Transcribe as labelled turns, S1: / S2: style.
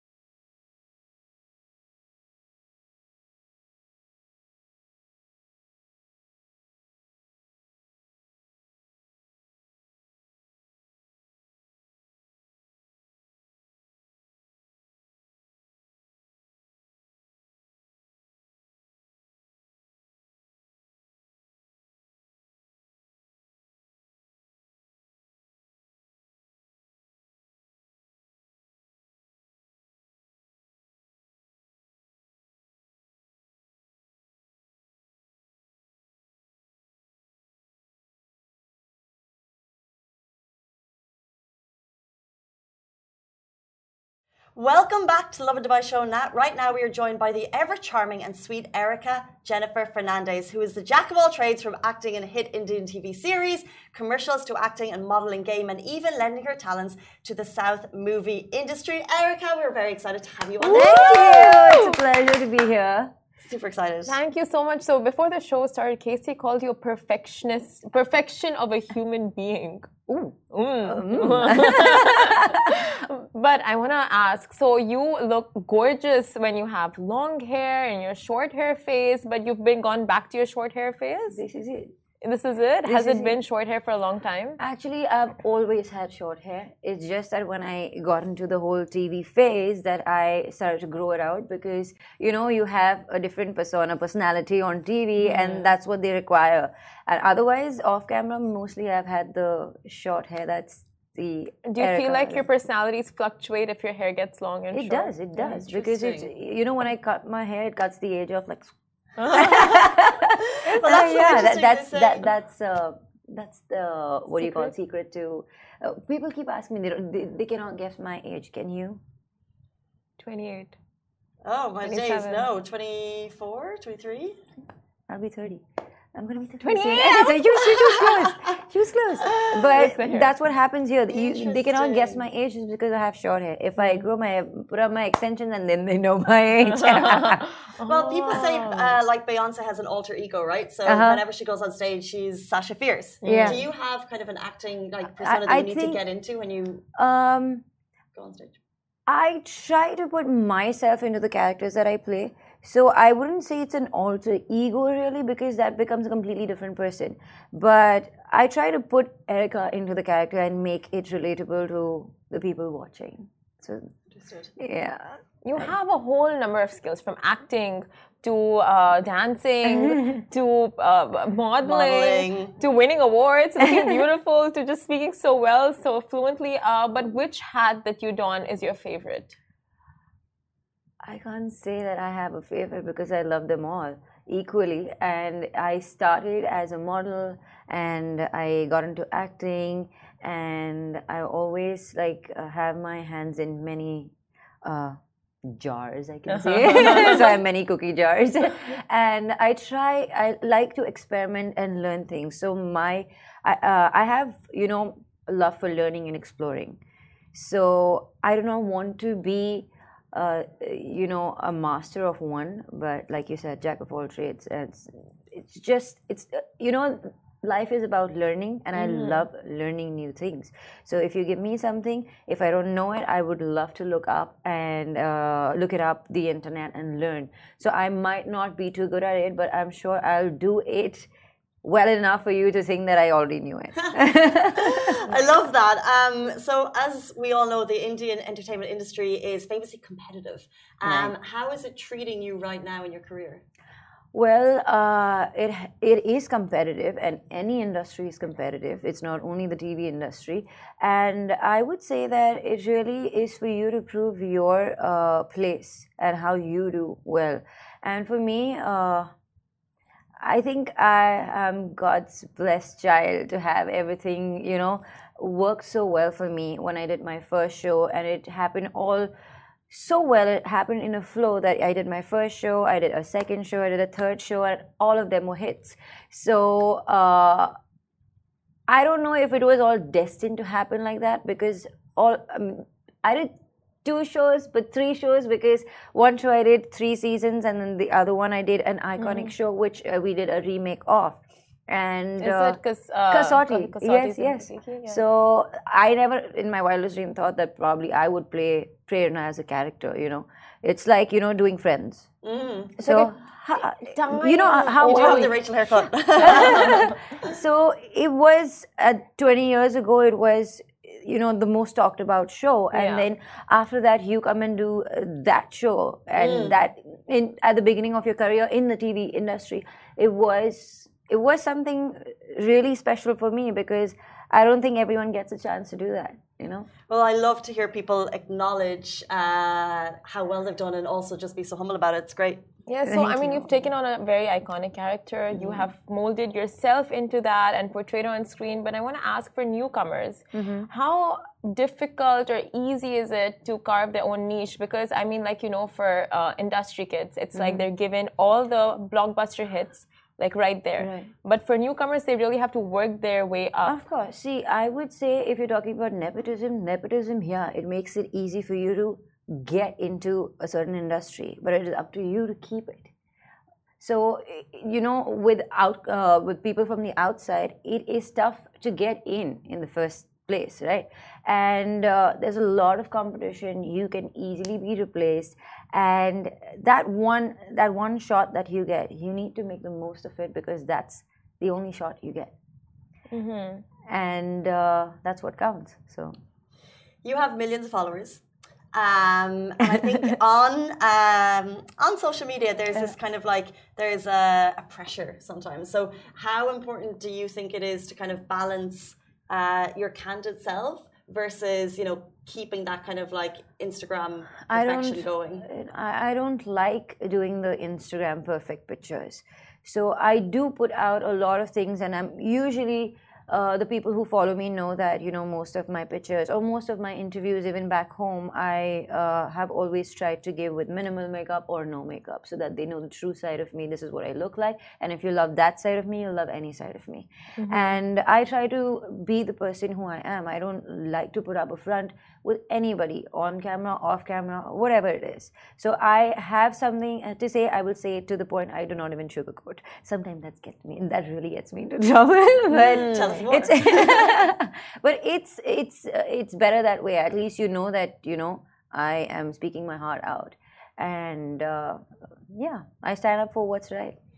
S1: Welcome back to Lovin Dubai Show. Nat. Right now, we are joined by the ever charming and sweet Erica Jennifer Fernandes, who is the jack of all trades from acting in hit Indian TV series, commercials to acting and modeling game, and even lending her talents to the South movie industry. Erica, we're very excited to have you on.
S2: Thank you. It's a pleasure to be here.
S1: Super excited.
S3: Thank you so much. So before the show started, Casey called you a perfectionist, perfection of a human being. Ooh. Mm. Uh, mm. mm. but I want to ask so you look gorgeous when you have long hair and your short hair phase, but you've been gone back to your short hair phase?
S2: This is it.
S3: This is it? This Has it been it. short hair for a long time?
S2: Actually, I've always had short hair. It's just that when I got into the whole TV phase that I started to grow it out because, you know, you have a different persona, personality on TV, mm. and that's what they require. And otherwise, off camera, mostly I've had the short hair. That's the.
S3: Do you feel like your personalities fluctuate if your hair gets long and
S2: it short? does, it does. Because it's, you know, when I cut my hair, it cuts the age of like
S1: well, that's
S2: uh, yeah, that, that's that, that's uh, that's the what do you call it, secret to. Uh, people keep asking me. They, don't, they they cannot guess my age. Can you?
S3: 28.
S1: Oh, my days,
S3: 27.
S1: no. 24, 23?
S2: I'll be thirty. I'm gonna be 30.
S3: 28,
S2: soon.
S3: I
S2: So you, you, you was close. She was close. But that's what happens here. You, they cannot guess my age just because I have short hair. If I grow my put up my extensions and then they know my age.
S1: Well, people say uh, like Beyonce has an alter ego, right? So
S2: Uh-huh.
S1: whenever she goes on stage, she's Sasha Fierce.
S2: Yeah.
S1: Do you have kind of an acting like persona that
S2: I
S1: you need
S2: think-
S1: to get into when you
S2: um,
S1: go on stage?
S2: I try to put myself into the characters that I play. So I wouldn't say it's an alter ego really because that becomes a completely different person. But I try to put Erica into the character and make it relatable to the people watching. So
S1: Understood.
S2: yeah.
S3: You have a whole number of skills from acting to uh, dancing to uh, modeling,
S1: Modeling.
S3: to winning awards, to looking beautiful to just speaking so well, so fluently. Uh, but which hat that you don is your favorite?
S2: I can't say that I have a favorite because I love them all equally. And I started as a model and I got into acting and I always like uh, have my hands in many uh, jars, I can say. so I have many cookie jars. and I try, I like to experiment and learn things. So my, I, uh, I have, you know, love for learning and exploring. So I do not want to be uh, you know, a master of one, but like you said, jack of all trades. And it's, it's just, it's, uh, you know, life is about learning, and I love learning new things. So if you give me something, if I don't know it, I would love to look up and uh, look it up the internet and learn. So I might not be too good at it, but I'm sure I'll do it well enough for you to think that I already knew it.
S1: I love that. Um, so, as we all know, the Indian entertainment industry is famously competitive. Um, How is it treating you right now in your career?
S2: Well, uh, it it is competitive, and any industry is competitive. It's not only the TV industry, and I would say that it really is for you to prove your uh, place and how you do well. And for me, uh, I think I am God's blessed child to have everything, you know, worked so well for me when I did my first show, and it happened all so well. It happened in a flow that I did my first show, I did a second show, I did a third show, and all of them were hits. So uh, I don't know if it was all destined to happen like that because all um, I did two shows, but three shows because one show I did three seasons, and then the other one I did an iconic show which uh, we did a remake of. And
S3: Is
S2: uh,
S3: it Kas- uh,
S2: Kasauti.
S3: Kas-
S2: Yes, yes.
S3: Yeah.
S2: So I never, in my wildest dream, thought that probably I would play Prerna as a character. You know, it's like you know doing Friends.
S1: Mm.
S2: So ha- you know how
S1: You do have the Rachel haircut.
S2: so it was uh, 20 years ago. It was you know the most talked about show, and
S3: Yeah.
S2: then after that you come and do uh, that show, and that in at the beginning of your career in the TV industry, it was it was something really special for me because I don't think everyone gets a chance to do that. You know.
S1: well, I love to hear people acknowledge uh, how well they've done and also just be so humble about it. It's great.
S3: Yeah, so I mean, you've taken on a very iconic character. You have molded yourself into that and portrayed on screen. But I want to ask for newcomers how difficult or easy is it to carve their own niche? Because I mean, like, you know, for uh, industry kids, it's like they're given all the blockbuster hits, like right there.
S2: Right.
S3: But for newcomers, they really have to work their way up.
S2: Of course. See, I would say if you're talking about nepotism, nepotism, yeah, it makes it easy for you to get into a certain industry, but it is up to you to keep it. So, you know, with out, uh, with people from the outside, it is tough to get in in the first place, right? And uh, there's a lot of competition. You can easily be replaced, and that one that one shot that you get, you need to make the most of it because that's the only shot you get and uh, that's what counts. So
S1: You have millions of followers. Um, and I think on um, on social media, there's this kind of like there's a, a pressure sometimes. So, how important do you think it is to kind of balance uh, your candid self versus you know keeping that kind of like Instagram
S2: I
S1: perfection
S2: don't,
S1: going?
S2: I, I don't like doing the Instagram perfect pictures. So I do put out a lot of things, and I'm usually uh, the people who follow me know that you know most of my pictures or most of my interviews, even back home, I uh, have always tried to give with minimal makeup or no makeup, so that they know the true side of me. This is what I look like, and if you love that side of me, you'll love any side of me. Mm-hmm. And I try to be the person who I am. I don't like to put up a front with anybody on camera, off camera, whatever it is. So I have something to say. I will say it to the point. I do not even sugarcoat. Sometimes that gets me. That really gets me into trouble. but
S1: mm,
S2: it's but it's it's uh, it's better that way. At least you know that you know I am speaking my heart out, and uh, yeah, I stand up for what's right.